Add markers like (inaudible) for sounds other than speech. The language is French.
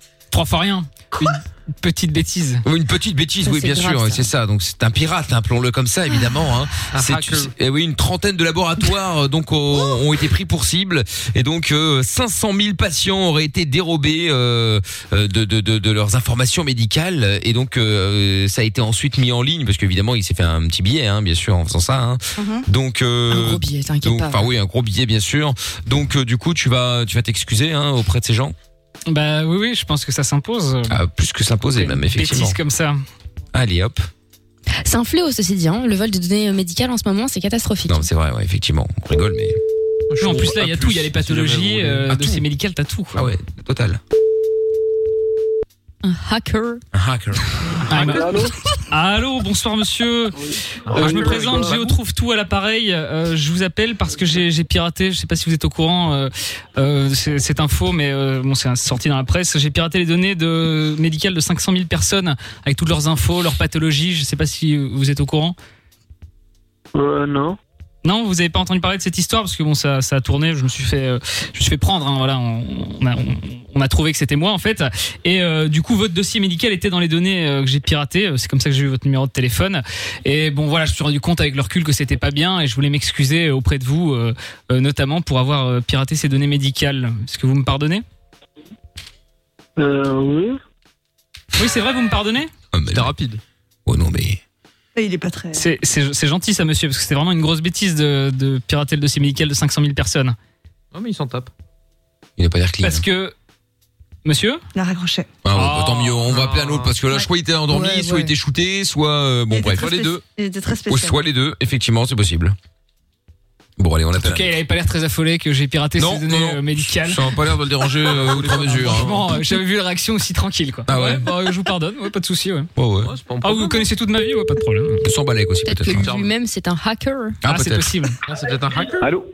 Trois fois rien. Une petite bêtise. Oui, Une petite bêtise, Ça, oui, c'est bien grave, sûr, hein, ça. c'est ça. Donc c'est un pirate, appelons-le comme ça, (laughs) évidemment. Hein. Un C'est hacker. c'est- eh oui, une trentaine de laboratoires euh, donc ont, Oh ont été pris pour cible, et donc euh, 500 000 patients auraient été dérobés euh, euh, de, de, de, de leurs informations médicales, et donc euh, ça a été ensuite mis en ligne parce qu'évidemment il s'est fait un petit billet, hein, bien sûr, en faisant ça. Hein. Mhm. Donc euh, Un gros billet, t'inquiète donc, pas. enfin oui, un gros billet bien sûr. Donc euh, du coup, tu vas tu vas t'excuser hein, auprès de ces gens, Bah oui, oui, je pense que ça s'impose. Ah, plus que s'imposer Une même effectivement. Bêtise comme ça. Allez hop. C'est un fléau, ceci dit. hein. Le vol de données médicales en ce moment, c'est catastrophique. Non, mais c'est vrai, ouais, effectivement. On rigole, mais. en plus, là, il y a tout. Il y a les si jamais pathologies vous voulez. euh, Ah, de tout. ces médicales, t'as tout. Quoi. Ah ouais, total. Un hacker. Un hacker. Ah, bah- Allô, bonsoir monsieur. Euh, je me présente, Géo trouve tout à l'appareil. Euh, je vous appelle parce que j'ai j'ai piraté. Je sais pas si vous êtes au courant. euh, euh, c'est c'est info, mais euh, bon, c'est sorti dans la presse. J'ai piraté les données de médicales de 500 000 personnes avec toutes leurs infos, leurs pathologies. Je sais pas si vous êtes au courant. Euh, non. Non, vous avez pas entendu parler de cette histoire parce que bon, ça, ça a tourné. Je me suis fait, euh, je me suis fait prendre. hein, voilà, on, on a, on- on a trouvé que c'était moi en fait. Et euh, du coup, votre dossier médical était dans les données euh, que j'ai piratées. Euh, C'est comme ça que j'ai eu votre numéro de téléphone. Et bon, voilà, je me suis rendu compte avec le recul que c'était pas bien et je voulais m'excuser auprès de vous, euh, euh, notamment pour avoir euh, piraté ces données médicales. Est-ce que vous me pardonnez Euh, oui. Oui, c'est vrai, vous me pardonnez C'était rapide. Oh non, mais. Il est pas très. C'est- C'est c'est gentil ça, monsieur, parce que c'était vraiment une grosse bêtise de, de pirater le dossier médical de 500 000 personnes. Non, mais il s'en tape. Il n'a pas l'air clean. Parce que, monsieur. La raccrochait. Ah, ouais, bah, tant mieux, on va Ah. appeler un autre parce que là, soit il était endormi, Oh. Ouais, soit ouais. il était shooté, soit. euh, bon, Il était bref. très Soit les spéc- deux. Il était très Ou spécial. soit les deux, effectivement, c'est possible. Bon, allez, on En appelle. tout cas, il avait pas l'air très affolé que j'ai piraté Non, ses données non, non. euh, médicales. Ça n'a pas l'air de le déranger (laughs) euh, outre mesure. hein. Franchement, euh, j'avais vu la réaction aussi tranquille, quoi. Ah ouais bah, Je vous pardonne, ouais, pas de souci, ouais. Ouais, ouais. c'est pas un Ah, vous problème. connaissez toute ma vie, ouais, pas de problème. Sans balèque aussi, Peut-être peut-être. que hein. lui-même, c'est un hacker. (laughs) Ah, Ah, c'est peut-être. possible. (laughs) Ah, c'est peut-être un hacker. Ah, Allô